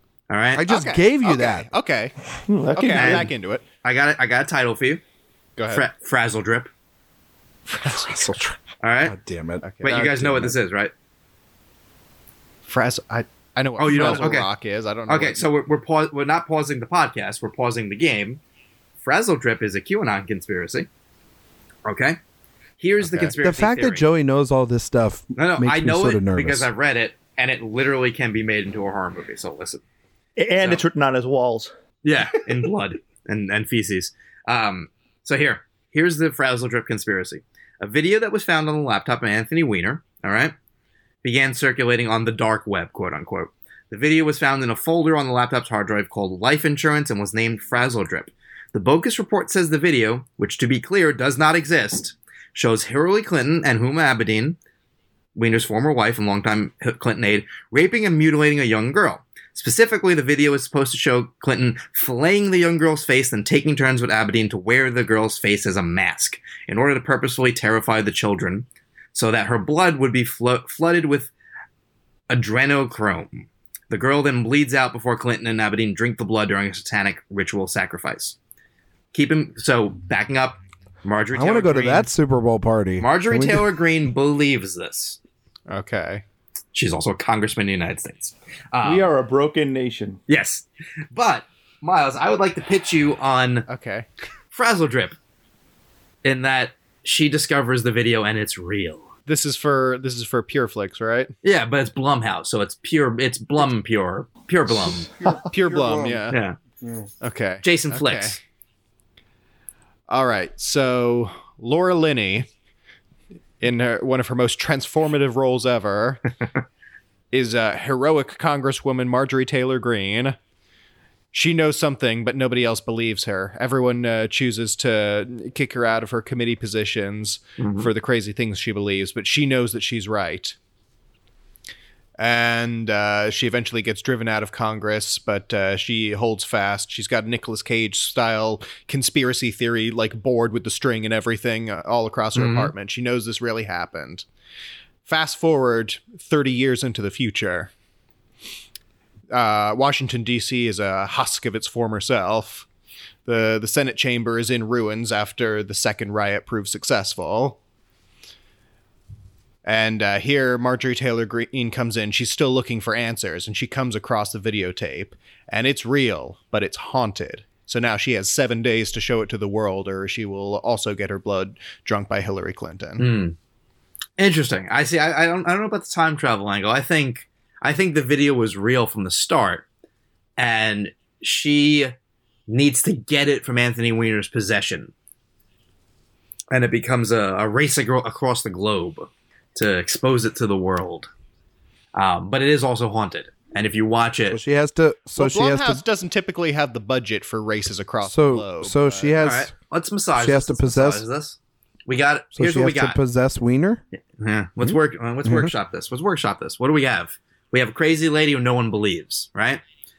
All right? I just gave you okay, that. Okay. Hmm, that Okay. could I'm be- back into it. I got it. I got a title for you. Go ahead. Fra- Frazzle Drip. All Oh, right. God damn it! But you guys know what this is, right? Frazzle. I, I know what Oh, you don't- Frazzle okay. Rock is. I don't know. Okay, what- so we're we're, pau- we're not pausing the podcast. We're pausing the game. Frazzle Drip is a QAnon conspiracy. Okay, here's the Okay. conspiracy. The fact theory. that Joey knows all this stuff. no no makes I me know sorta it nervous. because I've read it, and it literally can be made into a horror movie. So listen, And So- it's written on his walls. yeah, in blood and and feces. Um, so here here's the Frazzle Drip conspiracy. A video that was found on the laptop of Anthony Weiner. All right, began circulating on the dark web, quote unquote. The video was found in a folder on the laptop's hard drive called Life Insurance and was named Frazzle Drip. The bogus report says the video, which to be clear does not exist, shows Hillary Clinton and Huma Abedin, Weiner's former wife and longtime H- Clinton aide, raping and mutilating a young girl. Specifically, the video is supposed to show Clinton flaying the young girl's face and taking turns with Abedin to wear the girl's face as a mask in order to purposefully terrify the children so that her blood would be flo- flooded with adrenochrome. The girl then bleeds out before Clinton and Aberdeen drink the blood during a satanic ritual sacrifice. Keep him so backing up. Marjorie. I want Taylor to go to Greene- that Super Bowl party. Marjorie Can we Taylor Greene believes this. Okay. She's also a congressman in the United States. Um, we are a broken nation. yes, but Miles, I would like to pitch you on Okay. Frazzle Drip, in that she discovers the video and it's real. This is for this is for pure flicks, right? Yeah, but it's Blumhouse, so it's pure. It's Blum pure, pure Blum. Pure Blum, Blum. yeah. yeah, Okay. Jason Okay. Flicks. All right. So Laura Linney, in her, one of her most transformative roles ever, is uh, heroic Congresswoman Marjorie Taylor Greene. She knows something, but nobody else believes her. Everyone uh, chooses to kick her out of her committee positions for the crazy things she believes, but she knows that she's right. And uh, she eventually gets driven out of Congress, but uh, she holds fast. She's got a Nicolas Cage style conspiracy theory, like board with the string and everything, uh, all across her Mhm. apartment. She knows this really happened. Fast forward 30 years into the future. Uh, Washington, D.C. is a husk of its former self. The, the Senate chamber is in ruins after the second riot proved successful. And uh, here, Marjorie Taylor Greene comes in. She's still looking for answers, and she comes across the videotape, and it's real, but it's haunted. So now she has seven days to show it to the world, or she will also get her blood drunk by Hillary Clinton. Hmm. Interesting. I see. I, I don't. I don't know about the time travel angle. I think. I think the video was real from the start, and she needs to get it from Anthony Weiner's possession, and it becomes a, a race agro- across the globe to expose it to the world. Um, but it is also haunted, and if you watch So it, she has to. So well, she Blumhouse has doesn't typically have the budget for races to. across the So globe. so she has. all right, let's massage. she has this. to Let's massage possess- this. We got. So here's she what we has to got. possess Wiener. Yeah. Let's work. Uh, let's Mhm. workshop this. Let's workshop this. What do we have? We have a crazy lady who no one believes, right?